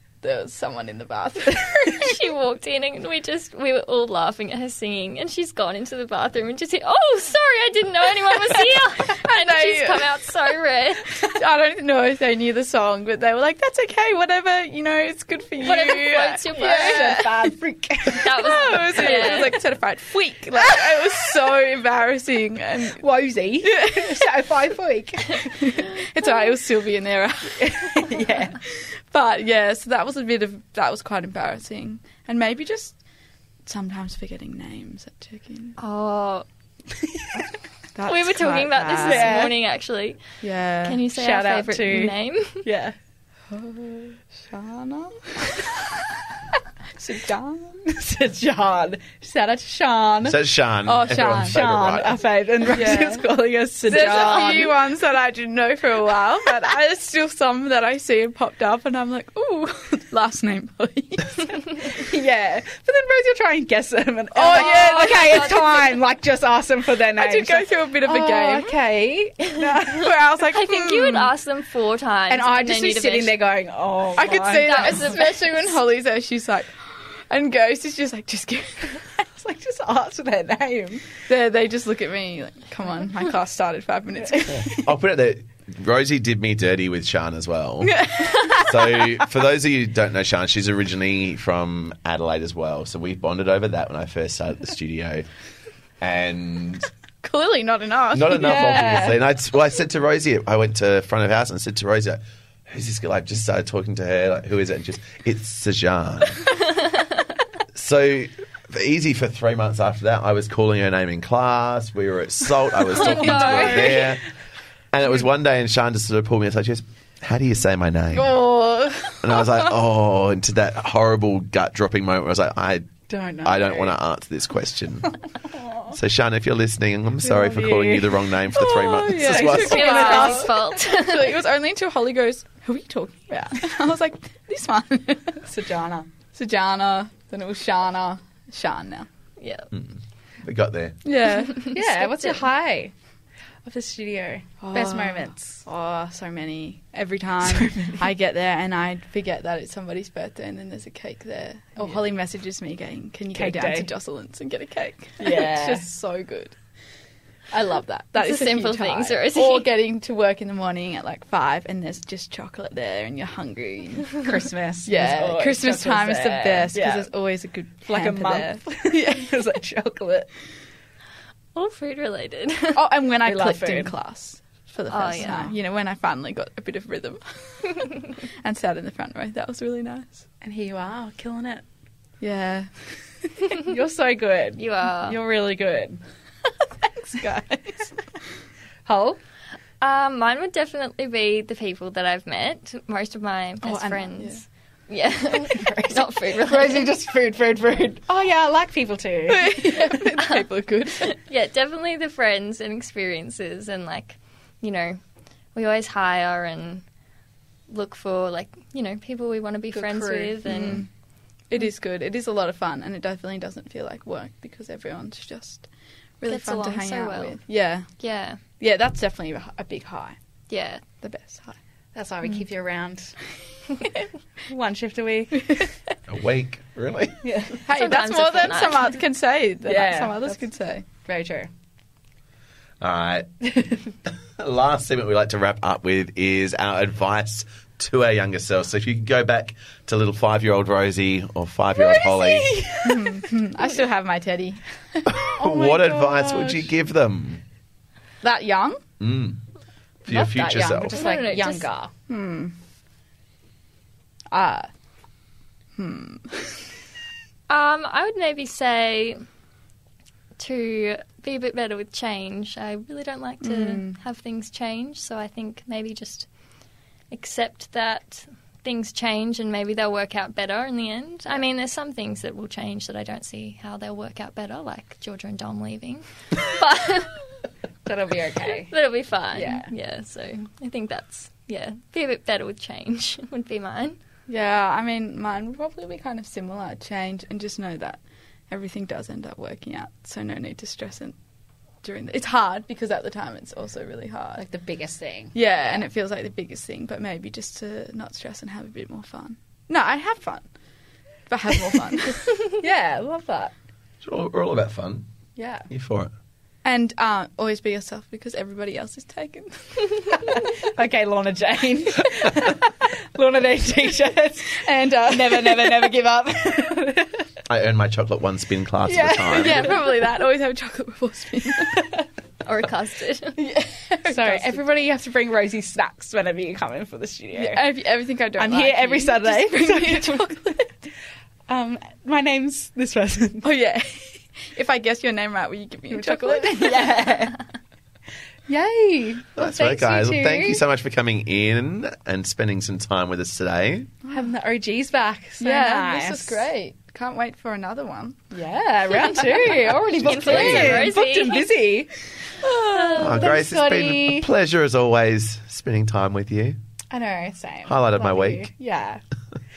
there was someone in the bathroom. she walked in and we just we were all laughing at her singing and she's gone into the bathroom and just said, "Oh, sorry, I didn't know anyone was here." and she's come out so red. I don't know if they knew the song, but they were like, "That's okay, whatever, you know, it's good for you." Whatever floats your boat. Bad freak. That was, No, it was, it yeah. was like certified freak. Like it was so embarrassing, and Rosie? Certified freak. it's alright. It was Sylvie in there, yeah. but yeah. So that was a bit of that was quite embarrassing, and maybe just sometimes forgetting names at check-in. Oh, That's we were quite talking about this bad. this Yeah. morning, actually. Yeah. Can you say Shout our out favorite to- name? Yeah. Shana? Sudan? So John. Shout out to Sean. Says Sean. Oh, Shan. everyone's Sean, favourite our writer. fave, and Rosie's Yeah. calling us There's a Sean. few ones that I didn't know for a while, but I, there's still some that I see and popped up, and I'm like, ooh, last name, please. Yeah, but then Rosie will try and guess them, and oh, yeah, yeah, okay, it's time. Like, just ask them for their name. I did go through a bit of a game Oh, Okay, where I was like, I think hmm. you would ask them four times, and I just then was you'd sitting there going, oh, I could my see that, That was the especially when best. Holly's there. She's like, and Ghost is just like, just give. It's like just ask for their name. they they just look at me like, come on, my class started five minutes ago. I'll put it there. Rosie did me dirty with Sean as well. so, for those of you who don't know Sean, she's originally from Adelaide as well. So, we bonded over that when I first started the studio. And Clearly not enough. Not enough, Yeah. obviously. And I, well, I said to Rosie, I went to front of house and I said to Rosie, like, who's this guy? Like, just started talking to her, like, who is it? And just, it's Sajan. so easy for three months after that, I was calling her name in class. We were at Salt. I was talking to her there. And it was one day, and Shan just sort of pulled me aside. She goes, how do you say my name? Oh, And I was like, oh, into that horrible gut dropping moment where I was like, I don't know. I don't want to answer this question. so, Shan, if you're listening, I'm sorry for love calling you. you the wrong name for the three Oh, months. yeah, That's you why I should said- It Wow. was his fault. So it was only until Holly goes, "Who are you talking about?" I was like, "This one." Sajana. so Jana, then it was Shana, Shan now. yeah. we got there. Yeah. Yeah, what's your it. high of the studio? Best moments. Oh, so many. Every time I get there and I forget that it's somebody's birthday and then there's a cake there. Or Holly messages me going, Can you Cake go down day. to Jocelyn's and get a cake? Yeah. it's just so good. I love that. That It's is the a simple huge high. things, Rosie. Or getting to work in the morning at like five and there's just chocolate there and you're hungry. and- Christmas. There's yeah, always chocolates Christmas time is the there. best because Yeah. there's always a good like a hamper month. there. yeah, it's like chocolate. All food related. Oh, and when I We love clicked in food. class for the Oh, first yeah. time, you know, when I finally got a bit of rhythm and sat in the front row, that was really nice. And here you are, killing it. Yeah. You're so good. you are. You're really good. Thanks, guys. Hull? Um, mine would definitely be the people that I've met. Most of my Oh, best and- friends. Yeah. Not food related. Rosie, just food, food, food. Oh, yeah, I like people too. people are good. yeah, definitely the friends and experiences and like, you know, we always hire and look for like, you know, people we want to be Good friends crew. Mm. with and It is good. It is a lot of fun, and it definitely doesn't feel like work because everyone's just really Gets fun to along hang so out well. with. Yeah, yeah. yeah, that's definitely a hi- a big high, Yeah. the best high. That's why we keep you around. One shift a week. A week, really? Yeah. Hey, Sometimes that's more a than fortnight. some others can say. Than Yeah, some others that's- could say. Very true. All right. Last segment we like to wrap up with is our advice to our younger selves. So if you could go back to little five year old Rosie or five year old Holly, I still have my teddy. Oh my what advice would gosh. you give them That young? for your Not that future young, self? but just No, no, like no, younger. just- Hmm. Ah, Um, I would maybe say to be a bit better with change. I really don't like to Mm. have things change, so I think maybe just accept that things change and maybe they'll work out better in the end. I mean, there's some things that will change that I don't see how they'll work out better, like Georgia and Dom leaving. But That'll be okay. but it'll be fine. Yeah. Yeah, so I think that's yeah, be a bit better with change would be mine. yeah. I mean, mine would probably be kind of similar. Change and just know that everything does end up working out. So no need to stress it during. The, it's hard because at the time it's also really hard. Like the biggest thing. yeah, and it feels like the biggest thing, but maybe just to not stress and have a bit more fun. No, I have fun, but have more fun. yeah, love that. We're all- we're all about fun. Yeah, Here for it. and uh, always be yourself because everybody else is taken. Okay, Lorna Jane. Lorna Jane t shirts. And uh, never, never, never give up. I earn my chocolate one spin class at a time. yeah, probably that. Always have a chocolate before spin. Or a custard. so, everybody, you have to bring Rosie snacks whenever you come in for the studio. Yeah, ev- everything I don't. I'm like here every you, Saturday. just bring me a chocolate. um, my name's this person. Oh yeah. If I guess your name right, will you give me a chocolate? yeah. Yay. That's Well, right, thanks, you guys. two. Well, thank you so much for coming in and spending some time with us today. Having the OGs back. So yeah, nice. this is great. Can't wait for another one. Yeah, round two. Already booked Influenza in. Rosie. Booked and busy. Oh, thanks, Grace, it's been Scotty. a pleasure as always spending time with you. I know, same. Highlight of my Love you. week. Yeah.